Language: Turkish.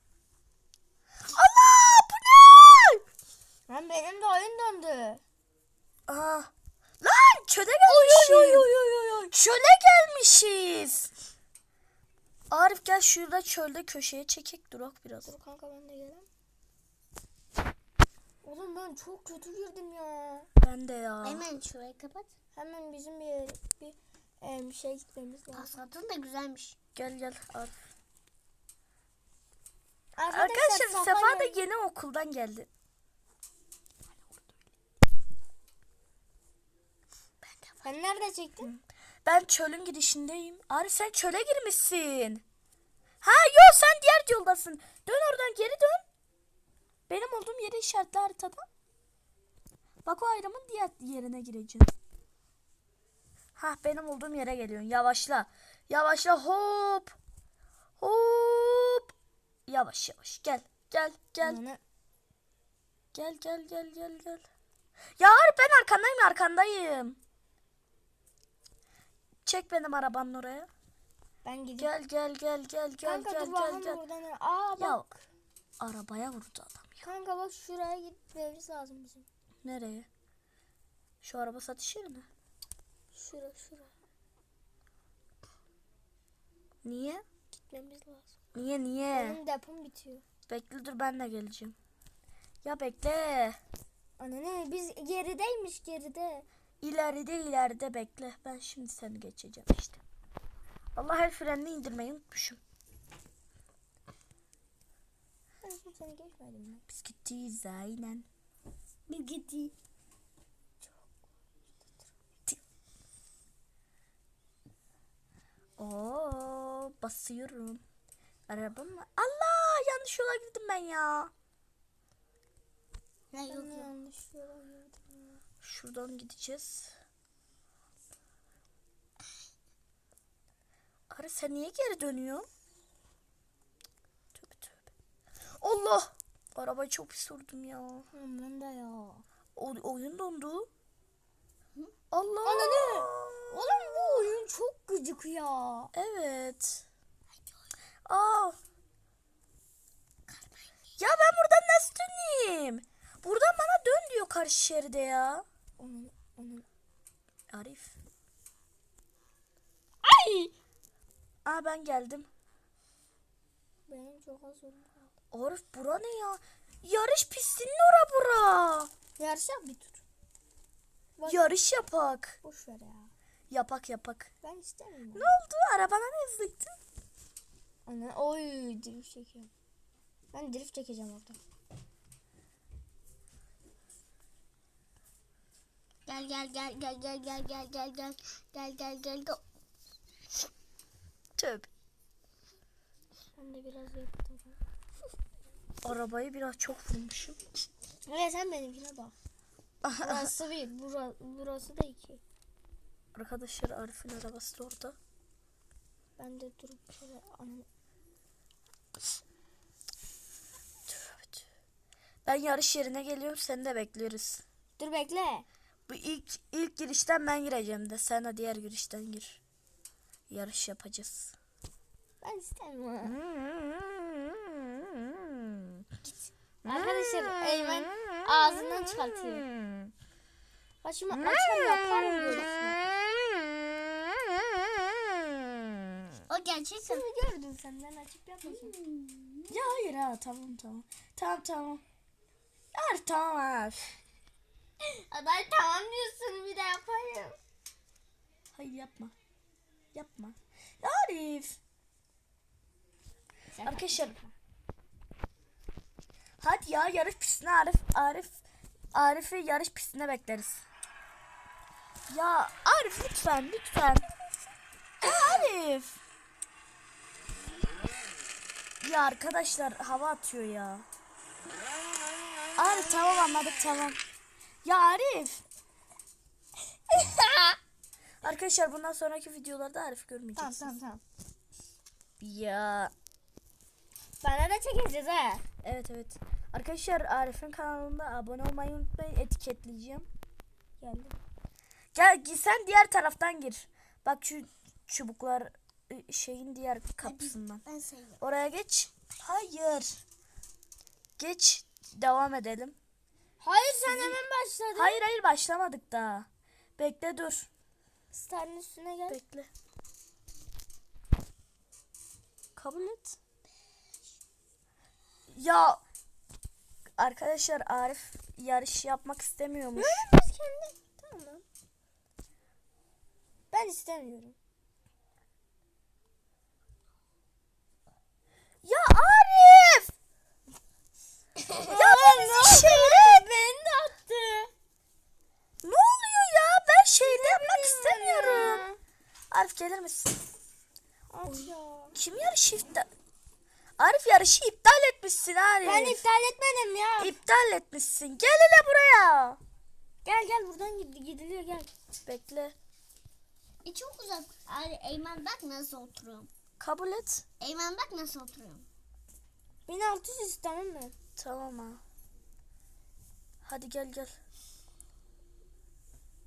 Allah bu ne? Lan benim de oyun dondu. Aa. Lan çöle gelmişiz. Çöle gelmişiz. Arif gel şurada çölde köşeye çekek durak biraz. Dur kanka ben de geleyim. Oğlum ben çok kötü girdim ya. Ben de ya. Hemen şurayı kapat. Hemen bizim bir bir, e, bir şey gitmemiz lazım. Pasatın da güzelmiş. Gel gel Arif. Arkadaşlar, Arkadaşlar Sefa da yeni okuldan geldi. Sen nerede çektin? Ben çölün girişindeyim. Arif sen çöle girmişsin. Ha yo sen diğer yoldasın. Dön oradan geri dön. Benim olduğum yere işaretli haritada. Bak o ayrımın diğer yerine gireceğim. Ha benim olduğum yere geliyorsun. Yavaşla. Yavaşla hop. Hop. Yavaş yavaş gel. Gel gel. Ananı- Gel gel gel gel gel. Ya ben arkandayım arkandayım. Çek benim arabanın oraya. Ben gideyim. Gel gel gel gel gel Kanka gel dur gel gel. buradan. Aa bak. Ya arabaya vurdu adam ya. Kanka bak şuraya gitmemiz lazım bizim. Nereye? Şu araba satış yerine. Şura şura. Niye? Gitmemiz lazım. Niye niye? Benim depom bitiyor. Bekle dur ben de geleceğim. Ya bekle. Anne biz gerideymiş geride. İleride ileride bekle. Ben şimdi seni geçeceğim işte. Allah el frenini indirmeyi unutmuşum. Ben seni geçmedim? Biz gittiyiz aynen. Bir gitti. Oo basıyorum. Arabam mı? Allah yanlış yola girdim ben ya. Ne yok. yanlış yola girdim ya. Şuradan gideceğiz. Ara sen niye geri dönüyorsun? Tövbe tövbe. Allah! Arabayı çok pis vurdum ya. Ben de ya. O, oyun dondu. Allah! Ananı! Oğlum bu oyun çok gıcık ya. Evet. Aa. Ya ben buradan nasıl döneyim? Buradan bana dön diyor karşı şeride ya. Onun, onun. Arif. Ay! Aa ben geldim. Benim çok az. Arif bura ne ya? Yarış pistinin ora bura. Yarış yap bir tur. Bak. Yarış yapak. Boş ver ya. Yapak yapak. Ben istemiyorum. Ne oldu? Arabana ne hızlıktı? Ana oy drift çekiyorum. Ben drift çekeceğim orada. Gel gel gel gel gel gel gel gel gel gel gel gel gel. Tövbe. Ben de biraz yaptım. Arabayı biraz çok vurmuşum. Evet sen benimkine bak. Burası bir, bura, burası da iki. Arkadaşlar Arif'in arabası da orada. Ben de durup şöyle anı- Ben yarış yerine geliyorum seni de bekliyoruz. Dur bekle. Bu ilk ilk girişten ben gireceğim de sen de diğer girişten gir. Yarış yapacağız. Ben istemiyorum. Arkadaşlar Eymen ağzından çıkartıyor. Başımı açar yaparım böylesine. O gerçekten. Şimdi gördün sen ben açıp yapacağım. Ya hayır ha tamam tamam. Tamam tamam. Hayır tamam abi. Aday tamam diyorsun bir de yaparım. Hayır yapma. Yapma. Ya Arif. Sen Arkadaşlar. Hadi ya yarış pistine Arif. Arif. Arif'i yarış pistine bekleriz. Ya Arif lütfen lütfen. Arif. Ya arkadaşlar hava atıyor ya. Arif tamam anladık tamam. Ya Arif. Arkadaşlar bundan sonraki videolarda Arif Tamam görmeyeceğiz. tamam tamam. Ya Bana da çekeceğiz ha. Evet evet. Arkadaşlar Arif'in kanalında abone olmayı unutmayın. Etiketleyeceğim. Geldim. Gel sen diğer taraftan gir. Bak şu çubuklar şeyin diğer kapısından. Ben seviyorum. Oraya geç. Hayır. Geç. Devam edelim. Hayır sen hemen başladın. Hayır hayır başlamadık daha. Bekle dur. Starın üstüne gel. Bekle. Kabul et. Ya arkadaşlar Arif yarış yapmak istemiyormuş. Biz kendi. Tamam. Ben istemiyorum. Ya Arif! ya bu bizim şeyde Beni de attı. ne oluyor ya? Ben şeyde yapmak istemiyorum. Arif gelir misin? At ya. Kim yarışı iptal? Arif yarışı iptal etmişsin Arif. Ben iptal etmedim ya. İptal etmişsin. Gel hele buraya. Gel gel buradan gid- gidiliyor gel. Bekle. E çok uzak. Ay, Eymen bak nasıl oturuyorum. Kabul et. Eymen bak nasıl oturuyorum. 1600 istemem mi? Tamam ha. Hadi gel gel.